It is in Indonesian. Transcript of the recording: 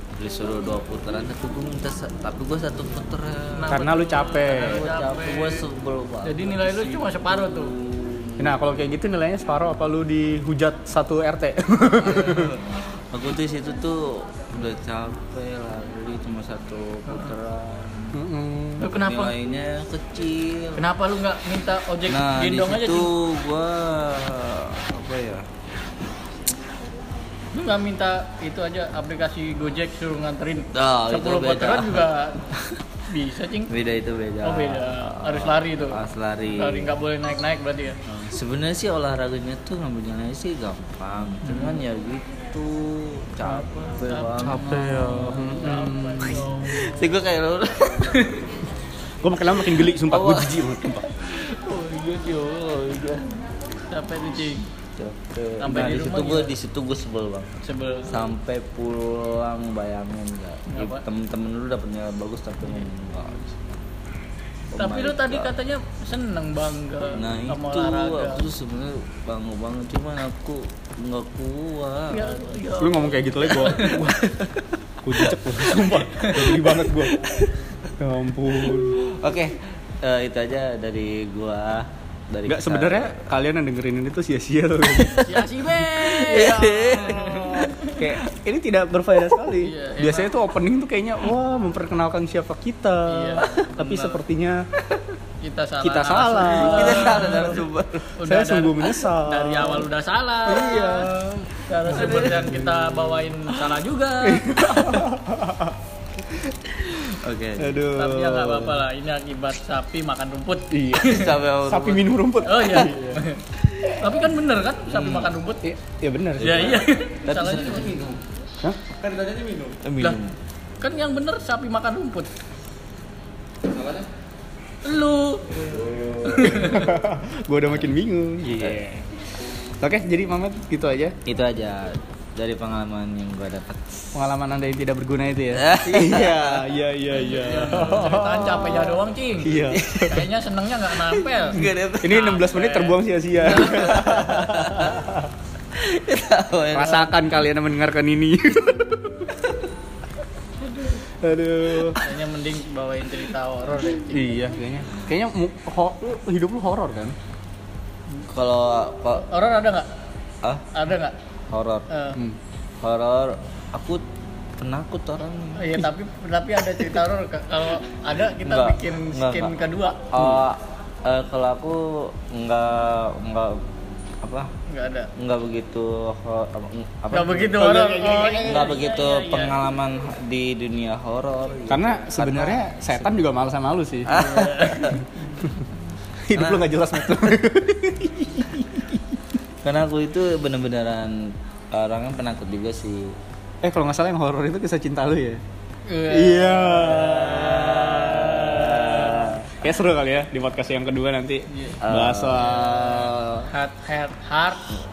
disuruh dua putaran tapi gue minta sa- tapi gue satu putaran Kenapa Karena lu gue capek. capek gue sebel banget Jadi nilai lu cuma separuh tuh. Nah, kalau kayak gitu nilainya separuh apa lu dihujat satu RT? aku tuh situ tuh udah capek lari cuma satu putaran Mm-mm. Lu kenapa? nilainya kecil Kenapa lu nggak minta ojek nah di gendong aja situ sih? gue apa ya Lu nggak minta itu aja aplikasi Gojek suruh nganterin. Oh, itu 10 beda. putaran juga bisa, Cing. beda itu beda Oh, beda. Harus lari tuh. harus lari, Lari nggak boleh naik-naik berarti ya. Nah, sebenarnya sih olahraganya tuh ngambil nilai sih gampang cuman ya gitu capek banget Capek ya. sih gue kayak lu Gue makin lama makin geli, sumpah. Gue Allah. jijik banget, sumpah. Oh iya, oh iya. Sampai tuh, Cing. capek Sampai nah di di rumah situ gue gimana? di situ gue sebel banget Sebel. sampai pulang bayangin nggak Nggak, Pak. temen-temen lu dapet nilai bagus tapi lu nggak Tapi lu tadi kata katanya seneng bangga Oh Nah sama itu olahraga. aku tuh sebenarnya bangga banget cuman aku nggak kuat. Ya, ya. Lu ngomong kayak gitu lagi gua. Wah. Gua dicek lu, sumpah. Gua geli banget gua. Ya ampun. Oke eh, itu aja dari gua dari. Enggak kita. sebenarnya kalian yang dengerin ini tuh sia-sia loh. Ya si Be. kayak ini tidak berfaedah sekali. Iya, emang. Biasanya tuh opening tuh kayaknya wah memperkenalkan siapa kita. Iya, Tapi benar. sepertinya Kita salah. kita salah. Kita salah dalam sumber. Saya dari- sungguh menyesal. Dari awal udah salah. Iya. Cara sumber yang kita bawain salah juga. Iya. Oke. Aduh. Tapi ya nggak apa-apa lah. Ini akibat sapi makan rumput. Iya. Sampai awal Sapi rumah. minum rumput. Oh iya. Tapi kan bener kan sapi makan rumput. Iya, Iya benar. Ya iya. Tapi Salahnya sapi- minum. Hah? Eh, Lah, minum. kan yang bener sapi makan rumput. Lu. Gua udah makin bingung. Iya. Oke, jadi Mamet gitu aja. Itu aja dari pengalaman yang gua dapat. Pengalaman Anda yang tidak berguna itu ya. iya, iya, iya, iya. Ceritaan capeknya doang, Cing. Iya. Kayaknya senengnya nggak nampel. Gak ada. Ini 16 menit terbuang sia-sia. ya. Rasakan kalian yang mendengarkan ini. Aduh. Kayaknya mending bawain cerita horor deh. Cing. Iya, kayaknya. Kayaknya mu- ho- lu- hidup lu horor kan? Kalau kok Horor ada nggak? ah Ada nggak? horor Eh, Hmm. horor aku penakut orangnya. Iya tapi tapi ada cerita horor Kak. kalau ada kita Nggak, bikin nggak, skin nggak. kedua Oh, eh, kalau aku nggak nggak apa nggak ada nggak begitu ho- apa nggak begitu horor oh, iya, nggak iya, begitu iya, iya. pengalaman di dunia horor gitu. Karena sebenarnya setan juga males sama lu sih. hidup lu nggak jelas betul. karena aku itu bener-beneran orangnya penakut juga sih eh kalau nggak salah yang horor itu kisah cinta lu ya? Iya. Iya. Kayak seru kali ya di podcast yang kedua nanti Iya. bahas soal heart heart heart